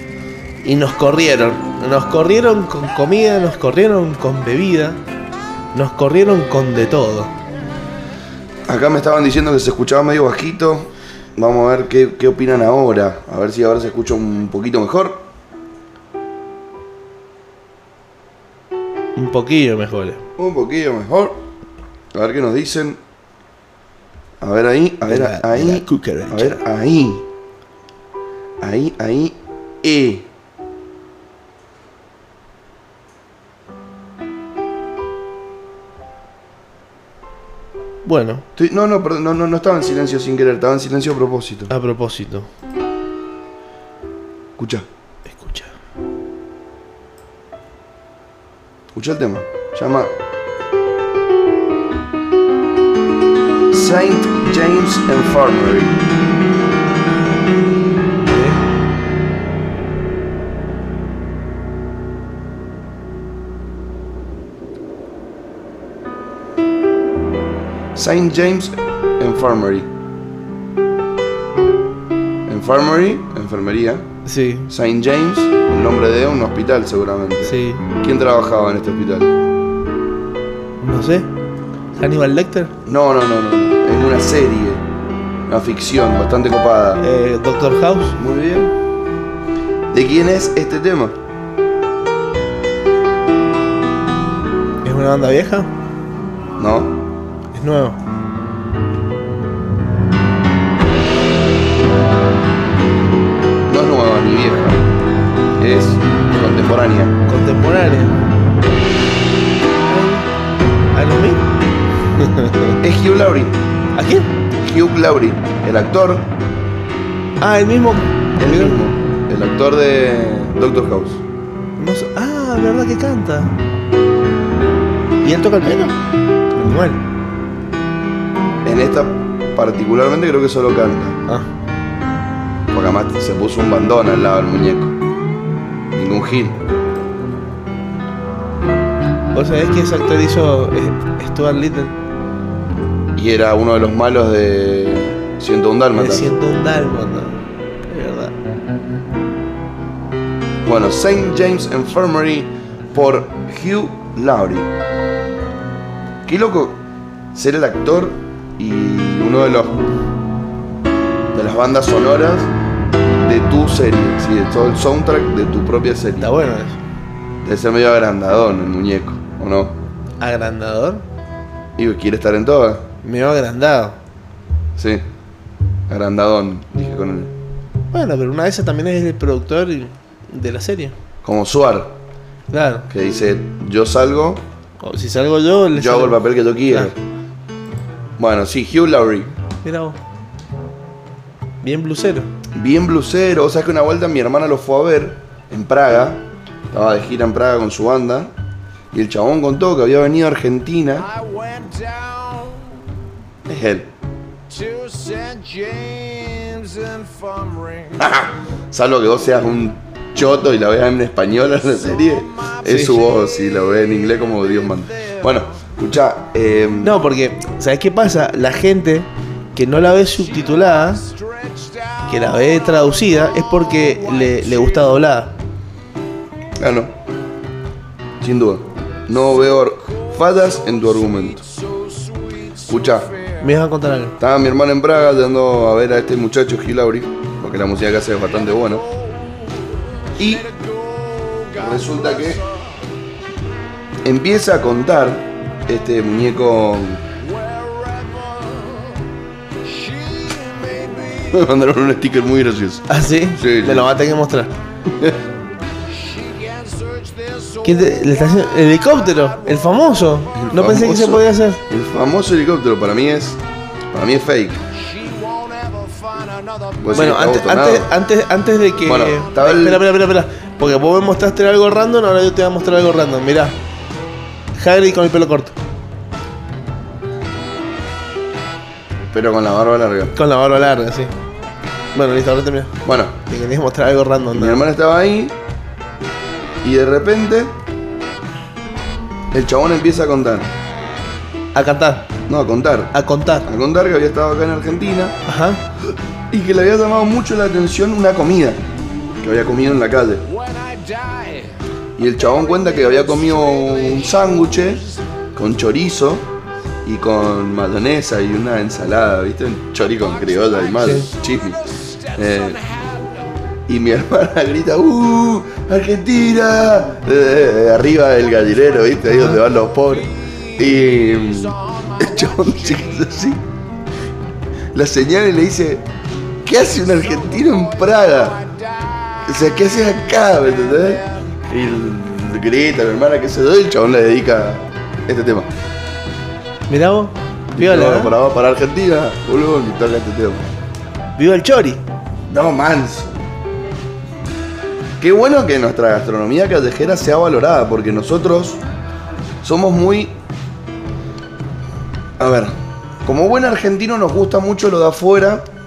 Y nos corrieron. Nos corrieron con comida, nos corrieron con bebida, nos corrieron con de todo. Acá me estaban diciendo que se escuchaba medio bajito. Vamos a ver qué, qué opinan ahora. A ver si ahora se escucha un poquito mejor. Un poquillo mejor. Un poquillo mejor. A ver qué nos dicen. A ver ahí, a De ver la- de ahí. la cucaracha. A ver ahí. Ahí, ahí. E. Bueno, Estoy- no, no, perdón, no, no, no estaba en silencio sin querer, estaba en silencio a propósito. a propósito, Escucha, escucha. escucha el tema. Llama. Saint James Infirmary. ¿Eh? Saint James Infirmary. Infirmary, enfermería. Sí, Saint James, el nombre de un hospital seguramente. sí. ¿Quién trabajaba en este hospital? No sé. Hannibal Lecter, No, no, no, no. no. Es una serie. Una ficción bastante copada. eh, Doctor House, Muy bien. ¿De quién es este tema? es una banda vieja, No. es nuevo. No es nueva ni vieja. Es contemporánea. contemporánea. ¿A los mil? Es Hugh Laurie. ¿A quién? Hugh Laurie. El actor. Ah, el mismo. El mismo. El actor de Doctor House. No so- ah, verdad que canta. Y él toca el piano. Manuel. En esta particularmente creo que solo canta. Ah. Porque además se puso un bandón al lado del muñeco. Ningún gil. Vos sabés que ese actor hizo eh, Stuart Little. Y era uno de los malos de 101 Me Dálmatas. siento un dálmata. Es verdad. Bueno, St. James Infirmary por Hugh Laurie. Qué loco ser el actor y uno de los de las bandas sonoras de tu serie, sí, de todo el soundtrack de tu propia serie. Está bueno eso. Debe ser medio agrandadón el muñeco, ¿o no? Agrandador. Y quiere estar en todas. Me va agrandado. Sí. Agrandadón, dije con él. Bueno, pero una de esas también es el productor y- de la serie. Como Suar, Claro. que dice, yo salgo O si salgo yo, le Yo hago el papel que yo quiero. Claro. Bueno, sí, Hugh Laurie. Mira vos. Bien blusero. Bien blusero. O sea, que una vuelta mi hermana lo fue a ver en Praga. Estaba de gira en Praga con su banda. Y el chabón contó que había venido a Argentina. I went down Es él. to St. James Infirmary. Salvo que vos seas un choto y la veas en español en la serie. Es Sí. su voz, sí, la ve en inglés como Dios manda. Bueno, escuchá. eh, No, porque, ¿sabes qué pasa? La gente que no la ve subtitulada, Stretched out. que la ve traducida, es porque le, le gusta doblada. Ah, no. Sin duda. No veo fallas en tu argumento. Escuchá. Me vas a contar algo. Estaba mi hermana en Praga yendo a ver a este muchacho Gil Auri, porque la música que hace es bastante buena. Y resulta que empieza a contar este muñeco. Me mandaron un sticker muy gracioso. ¿Ah, sí? Sí, Me sí. lo vas a tener que mostrar. She can search this ¿Qué te- le está haciendo? El helicóptero, el famoso. no pensé que se Famoso- podía hacer. El famoso helicóptero para mí es. Para mí es fake. She won't ever find another Pues sí, bueno, está antes, botonado. antes, antes, antes de que. Bueno, estaba el- Espera, espera, espera, espera. Porque vos me mostraste algo random, ahora yo te voy a mostrar algo random. Mirá. Hagrid con el pelo corto. Pero con la barba larga. Con la barba larga, sí. Bueno, listo, ahora termina. Bueno, Te querías mostrar algo random. mi ¿no? hermana estaba ahí. Y de repente. El chabón empieza a contar. A cantar, No, a contar. a contar. A contar que había estado acá en Argentina. Ajá. y que le había llamado mucho la atención una comida que había comido en la calle. When I die, Y el chabón cuenta que había comido un sándwich con chorizo y con mayonesa y una ensalada, ¿viste? Un chori con criolla y más, Sí. chisme. Eh, y mi hermana grita, ¡Uh! ¡Argentina! Eh, eh, arriba del gallinero, ¿viste? Ahí donde van los pobres. Y mm, el chabón se queda así. La señora y le dice, ¿qué hace un argentino en Praga? O sea, ¿qué haces acá? ¿Me entendés? Y el- grita, mi hermana, que se doy, el chabón le dedica este tema. Mirá vos. Viva, No, la, para, para Argentina, boludo, y toca este tema. viva el chori. No, mans. Qué bueno que nuestra gastronomía callejera sea valorada, porque nosotros somos muy. A ver, como buen argentino nos gusta mucho lo de afuera,